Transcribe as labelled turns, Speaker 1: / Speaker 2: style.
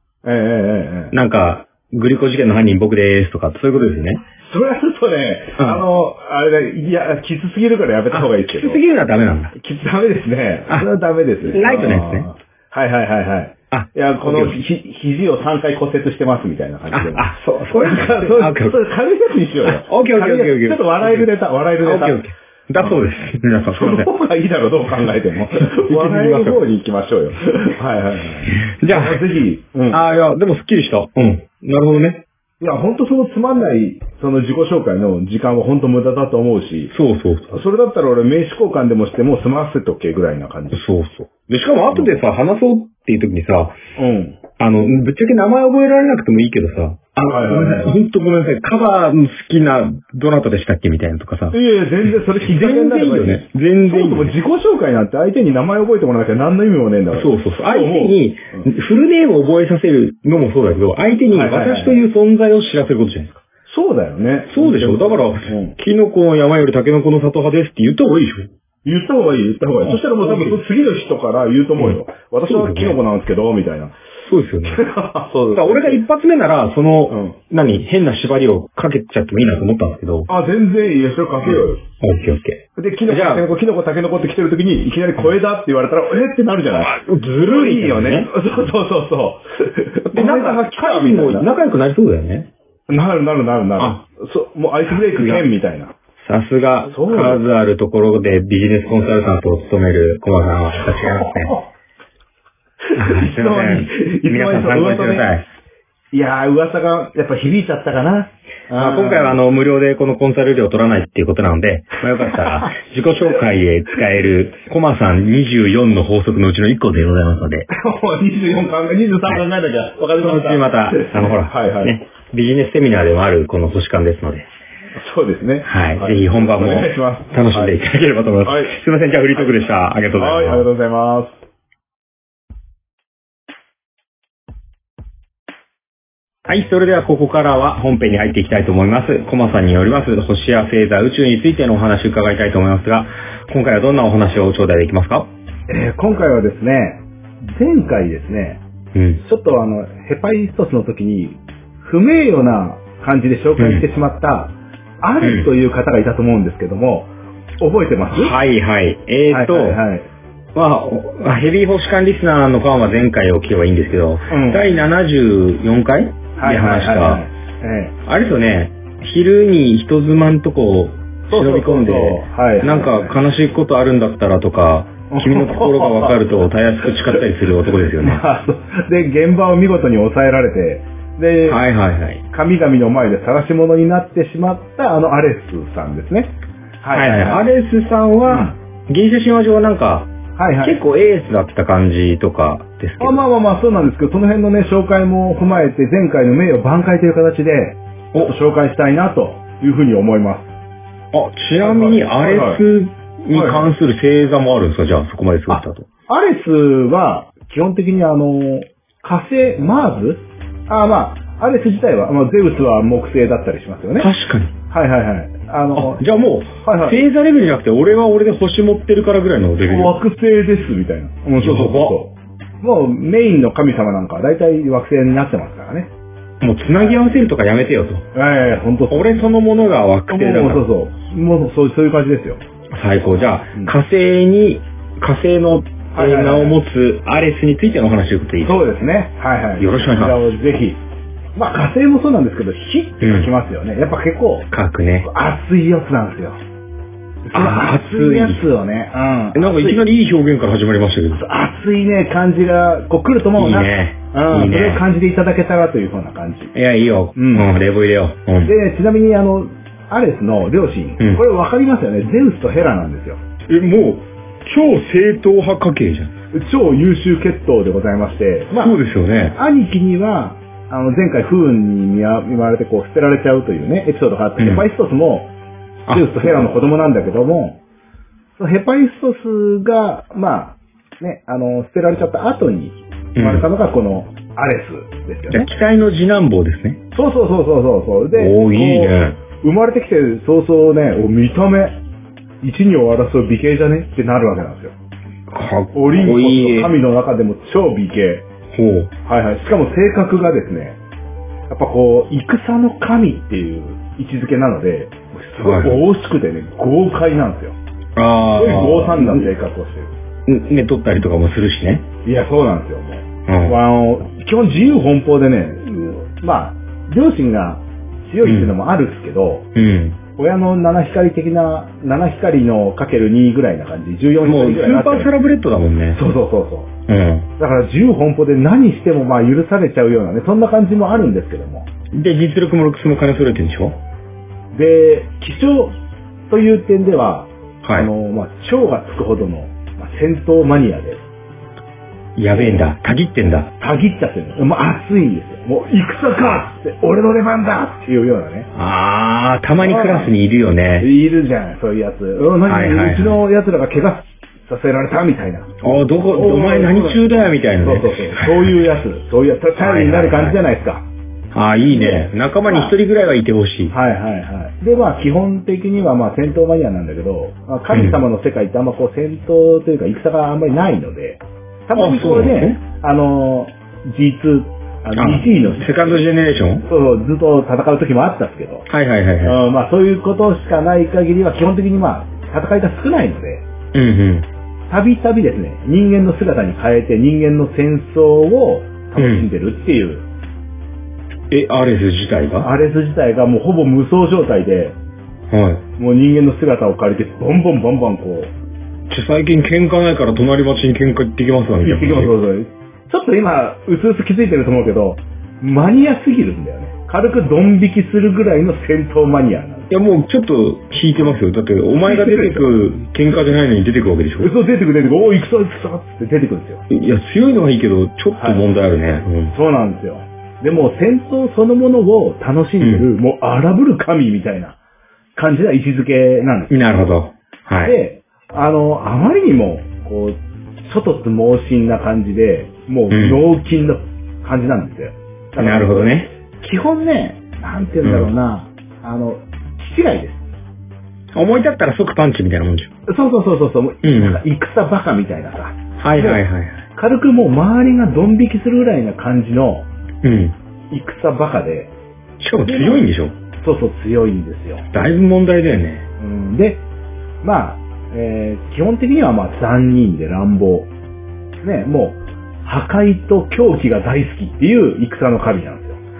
Speaker 1: ええええええ。
Speaker 2: なんか、グリコ事件の犯人僕でーすとか、そういうことですよね。
Speaker 1: それはちょっとね、
Speaker 2: うん
Speaker 1: あの、あれだ、いや、きつすぎるからやめた方がいいですけ
Speaker 2: き
Speaker 1: ど。
Speaker 2: つすぎるのはダメなんだ。
Speaker 1: きつダメですね。
Speaker 2: あ
Speaker 1: それはダメですね。
Speaker 2: ライトなやつね
Speaker 1: あー。はいはいはいはい。
Speaker 2: あ、
Speaker 1: いや、こ
Speaker 2: オ
Speaker 1: の
Speaker 2: ッケ
Speaker 1: ひ、肘を3回骨折してますみたいな感
Speaker 2: あ
Speaker 1: じで。、
Speaker 2: あ、そう、
Speaker 1: そ
Speaker 2: そう
Speaker 1: れ
Speaker 2: い
Speaker 1: なんか、そう
Speaker 2: うあオッケーオッケ
Speaker 1: それ軽いやつにしようよ。
Speaker 2: オッケーオッケーオッケーオッケー
Speaker 1: ちょっと笑えるネタ、笑える
Speaker 2: ー。オ
Speaker 1: ネ
Speaker 2: ッ
Speaker 1: タ
Speaker 2: ケーオッ。ケー。だそう です。皆さん、すいません
Speaker 1: そ。の方がいいだろう、どう考えても。 笑える方に行きましょうよ。はいはいはい。
Speaker 2: じゃあ
Speaker 1: ぜひ、 うん。
Speaker 2: ああ、いや、でもスッキリした。うん。なるほどね。
Speaker 1: いや、本当そのつまんない、その自己紹介の時間は本当無駄だと思うし、
Speaker 2: そうそうそう。
Speaker 1: それだったら俺名刺交換でもしてもう済ませとけぐらいな感じ。
Speaker 2: そうそう。で、しかも後でさ、話そうっていう時にさ、
Speaker 1: うん。
Speaker 2: あの、ぶっちゃけ名前覚えられなくてもいいけどさ、あの、
Speaker 1: はい
Speaker 2: ご
Speaker 1: はい
Speaker 2: めん
Speaker 1: は
Speaker 2: ないさい、ほんとごめんなさい、カバーの好きなどなたでしたっけみたいなとかさ
Speaker 1: い。やいや、全然それ聞いて
Speaker 2: 全然いいよね。。全
Speaker 1: そ
Speaker 2: 然い
Speaker 1: もそも
Speaker 2: いよね。
Speaker 1: 自己紹介なんて相手に名前覚えてもらわなきゃ何の意味もねえんだから。
Speaker 2: そうそうそう。相手に、フルネームを覚えさせるのもそうだけど、相手に
Speaker 1: はいはいはい
Speaker 2: 私という存在を知らせることじゃないですか。
Speaker 1: そうだよね。
Speaker 2: そうでしょだから
Speaker 1: ん、
Speaker 2: キノコの山よりタケノコの里派ですって言った方がいいでしょ
Speaker 1: 言った方がいい、言った方がいい。そしたらもう多分次の人から言うと思うよ。私
Speaker 2: そうだ
Speaker 1: は
Speaker 2: ね
Speaker 1: キノコなんですけど、みたいな。
Speaker 2: そうですよね。だ
Speaker 1: そう
Speaker 2: から俺が一発目なら、その、
Speaker 1: うん
Speaker 2: 何、変な縛りをかけちゃってもいいなと思ったんですけど、オッ
Speaker 1: あ、全然いいよ。それかけようよ。
Speaker 2: ケーオッケ
Speaker 1: で、キノコ、
Speaker 2: じゃ
Speaker 1: タ
Speaker 2: あ
Speaker 1: ケノコ、キノコ、タケノコって来てる時に、いきなり声だって言われたら、えってなるじゃない
Speaker 2: ー。ずるいよね。
Speaker 1: そうそうそうそう。
Speaker 2: で、なんか、会議も
Speaker 1: な。
Speaker 2: 仲良くなりそうだよね。
Speaker 1: なるなるなるな
Speaker 2: あ
Speaker 1: る。そう、もうアイスブレイク兼みたいな。
Speaker 2: さすが、数
Speaker 1: そう
Speaker 2: あるところでビジネスコンサルタントを務める駒さんは違いますね。すいません
Speaker 1: いつの間にいつの間に。
Speaker 2: 皆さん参考にしてください。
Speaker 1: いやー、噂がやっぱ響いちゃったかな。
Speaker 2: まあ今回はあの、無料でこのコンサル料を取らないっていうことな ので、まあよかったら、自己紹介へ使える、コマさん24の法則のうちの1個でございますので、
Speaker 1: も う24考え、23考えなき ゃ、わかり
Speaker 2: そ
Speaker 1: ま
Speaker 2: のう
Speaker 1: し
Speaker 2: ちまた、あの、ほ ら、
Speaker 1: はいはい。
Speaker 2: ね、ビジネスセミナーでもあるこの星間ですので、
Speaker 1: そうですね。
Speaker 2: はい、ぜひ本番も
Speaker 1: お願いしま
Speaker 2: 楽しんでいただければと思います。
Speaker 1: はい
Speaker 2: すいません、じゃあフリートークでした。ありがと
Speaker 1: す。
Speaker 2: うござい
Speaker 1: はい、あ。
Speaker 2: ます
Speaker 1: りがとうございます。
Speaker 2: はい、それではここからは本編に入っていきたいと思います。コマさんによります星や星座、宇宙についてのお話を伺いたいと思いますが、今回はどんなお話を頂戴できますか
Speaker 1: えー今回はですね、前回ですね、
Speaker 2: うん。
Speaker 1: ちょっとあの、ヘパイストスの時に、不名誉な感じで紹介してしまった、あるという方がいたと思うんですけども、覚えてます
Speaker 2: はいはい。えーと、
Speaker 1: はいはいはい
Speaker 2: まあおあ、ヘビー星間リスナーのファンは前回を聞けばいいんですけど、
Speaker 1: ん
Speaker 2: 第74回で
Speaker 1: はいはい
Speaker 2: 話した、
Speaker 1: はいはいええ
Speaker 2: あれですよね、昼に人妻のとこ忍び込んで、
Speaker 1: そうそうそうはい
Speaker 2: なんか悲しいことあるんだったらと か、君の心がわかるとたやすく誓ったりする男ですよね。
Speaker 1: まあそうで、現場を見事に抑えられて、で、
Speaker 2: はいはいはい。
Speaker 1: 神々の前で晒し者になってしまったあのアレスさんですね。
Speaker 2: はいはい。ア
Speaker 1: アレ
Speaker 2: レスさんは、ギリシャ神話上はなんか、
Speaker 1: はいはい。
Speaker 2: 結構エースだった感じとかですけ
Speaker 1: まあ
Speaker 2: ど。
Speaker 1: まあまあまあ、そうなんですけど、その辺のね、紹介も踏まえて、前回の名誉挽回という形で、
Speaker 2: お
Speaker 1: 紹介したいな、というふうに思います。
Speaker 2: あ、ちなみにアレスに関する星座もあるんですかじゃあそこまですごいだと。
Speaker 1: アレスは、基本的にあの、火星、マーズああまあ、アレス自体は、まあ、ゼウスは木星だったりしますよね。
Speaker 2: 確かに。
Speaker 1: はいはいはい。あの
Speaker 2: あ、、じゃあもう、
Speaker 1: はいはい
Speaker 2: 星座レベルじゃなくて、俺は俺で星持ってるからぐらいのレベル。
Speaker 1: 惑星です、みたいな。うん、そうそうそう。もう、メインの神様なんかは大体惑星になってますからね。
Speaker 2: もう繋ぎ合わせるとかやめてよと。
Speaker 1: ええ、本当
Speaker 2: 俺そのものが惑星だ
Speaker 1: もう
Speaker 2: か
Speaker 1: そうそう。もうそう、そういう感じですよ。
Speaker 2: ら。最高。じゃあ
Speaker 1: うん、
Speaker 2: 火星に、火星の
Speaker 1: はいはいはい
Speaker 2: 名を持つアレスについてのお話を聞くといいですか
Speaker 1: そうですね。はいはい。
Speaker 2: よろしくお願いします
Speaker 1: ます。ぜひ。まあ、火星もそうなんですけど、火って書きますよね。やっぱ結構、
Speaker 2: 書くね。
Speaker 1: 熱いやつなんですよ。そ
Speaker 2: あー
Speaker 1: の熱いやつをね、うん。
Speaker 2: なんかいきなりいい表現から始まりましたけど。
Speaker 1: 熱いね、感じが、こう来ると思う
Speaker 2: いい
Speaker 1: な。
Speaker 2: ね。
Speaker 1: うん。
Speaker 2: いい
Speaker 1: それを
Speaker 2: ね。
Speaker 1: 感じていただけたらというふうな感じ。
Speaker 2: いや、いいよ。
Speaker 1: う
Speaker 2: うんん、冷房入れよう。うん。
Speaker 1: で、ちなみにあの、アレスの両親、
Speaker 2: うん
Speaker 1: これ分かりますよね。ゼウスとヘラなんですよ。
Speaker 2: え、もう、超正統派家系じゃん。
Speaker 1: 超優秀血統でございまして、まあ
Speaker 2: そうですよね。
Speaker 1: 兄貴には、あの、前回不運に見わ見舞われてこう捨てられちゃうというね、エピソードがあって、
Speaker 2: うん
Speaker 1: ヘパイストスも、
Speaker 2: あ
Speaker 1: ゼウスとヘラの子供なんだけども、そのヘパイストスが、まあ、ね、あの、捨てられちゃった後に生まれたのがこのアレスですよ
Speaker 2: じゃあ、
Speaker 1: ね。
Speaker 2: 機体の次男坊ですね。
Speaker 1: そうそうそうそうそうそう。で、
Speaker 2: おーいい
Speaker 1: こ
Speaker 2: ね。
Speaker 1: う生まれてきて早々ね、お見た目、一二を争う美形じゃねってなるわけなんですよ。
Speaker 2: かっ
Speaker 1: オ
Speaker 2: こ
Speaker 1: リンポ
Speaker 2: い
Speaker 1: ス
Speaker 2: い。
Speaker 1: の神の中でも超美形。
Speaker 2: ほう。
Speaker 1: はいはい。しかも性格がですね、やっぱこう、戦の神っていう位置づけなので、すごい大しくてね、豪快なんですよ。す
Speaker 2: あ
Speaker 1: ごい豪
Speaker 2: あ。
Speaker 1: 産な性格をしてる。
Speaker 2: ね、取ったりとかもするしね。
Speaker 1: いや、そうなんですよ、もう。
Speaker 2: うん。
Speaker 1: あの、基本自由奔放でね、まあ、両親が強いっていうのもあるんですけど、
Speaker 2: うん。
Speaker 1: 親の七光的な、七光のかける2ぐらいな感じ、14
Speaker 2: もう、
Speaker 1: 光
Speaker 2: ス
Speaker 1: ぐらいにな
Speaker 2: ー
Speaker 1: って
Speaker 2: パーサ
Speaker 1: る。
Speaker 2: ラブレッドだもんね。
Speaker 1: そうそうそうそう。
Speaker 2: う
Speaker 1: だから自由奔放で何してもまあ許されちゃうようなね、そんな感じもあるんですけども。
Speaker 2: ん。で、実力もルックスも兼ね揃えてるんでしょ
Speaker 1: で、気象という点では、
Speaker 2: は
Speaker 1: あの、まあ、超がつくほどの、まあ、戦闘マニアで、
Speaker 2: い。やべえんだ。たぎってんだ。
Speaker 1: たぎっちゃってるんです。もう熱いんですよ。もう、戦かって、俺の出番だっていうようなね。
Speaker 2: ああ、たまにクラスにいるよね。
Speaker 1: いるじゃない、そういうやつ。うん、何、
Speaker 2: はいはいはいう
Speaker 1: ちの奴らが怪我させられたみたいな。
Speaker 2: ああ、どこ、お前何中だよ、みたい
Speaker 1: そう
Speaker 2: な
Speaker 1: そうそう。
Speaker 2: ね。
Speaker 1: そういうやつ。そういうやつ。頼りになる感じじゃないですか。
Speaker 2: ああ、いいね。仲間に一人ぐらいはいてほしい。
Speaker 1: はいはいはい。で、まあ基本的にはまあ戦闘マニアなんだけど、まあ、神様の世界ってあんまこう戦闘というか戦があんまりないので、たまにこう
Speaker 2: あそうなんです
Speaker 1: ね
Speaker 2: ね、
Speaker 1: あの、G2、あ
Speaker 2: あ
Speaker 1: の GT の、
Speaker 2: セカンドジェネレーション
Speaker 1: そうそうずっと戦う時もあったんですけど、
Speaker 2: はいはいはいはい。
Speaker 1: うんまあそういうことしかない限りは基本的にまあ戦いが少ないので、
Speaker 2: うんうん。
Speaker 1: たびたびですね、人間の姿に変えて人間の戦争を楽しんでるっていう、
Speaker 2: え、アレス自体がは
Speaker 1: アレス自体がもうほぼ無双状態で、
Speaker 2: い。
Speaker 1: もう人間の姿を借りて、ボンボンボンボンこう、
Speaker 2: ちょ最近喧嘩ないから隣町に喧嘩行ってきますわ、みた
Speaker 1: 言っ
Speaker 2: い
Speaker 1: てきま
Speaker 2: な
Speaker 1: す、。ちょっと今、うすうす気づいてると思うけど、マニアすぎるんだよね。軽くドン引きするぐらいの戦闘マニアなんで
Speaker 2: いやもうちょっと引いてますよ。だってお前が出てく、喧嘩じゃないのに出てくわけでしょ
Speaker 1: す。嘘出てくる出てくる、おい、戦戦って出てくるんですよ。
Speaker 2: いや、強いのはいいけど、ちょっと問題あるね。うん
Speaker 1: そうなんですよ。でもう戦闘そのものを楽しんでる、もう荒ぶる神みたいな感じな位置づけなんです。
Speaker 2: なるほど。はい。
Speaker 1: で、あの、あまりにも、こう、外と猛進な感じで、もう、
Speaker 2: うん
Speaker 1: 脳筋の感じなんですよ。だから
Speaker 2: なるほどね。
Speaker 1: 基本ね、なんて言うんだろうな、あの、気違いです。
Speaker 2: 思い立ったら即パンチみたいなもんじゃん。
Speaker 1: そうそうそうそうそう、もう
Speaker 2: うん
Speaker 1: なんか戦バカみたいなさ、
Speaker 2: はいはいはいはい。
Speaker 1: 軽くもう周りがドン引きするぐらいな感じの
Speaker 2: うん。
Speaker 1: 戦バカで、
Speaker 2: しかも強いんでしょ
Speaker 1: そうそう強いんですよ。
Speaker 2: だいぶ問題だよね。
Speaker 1: うん、で、まあ、えー基本的にはまあ残忍で乱暴。ね、もう、破壊と狂気が大好きっていう戦の神なんですよ。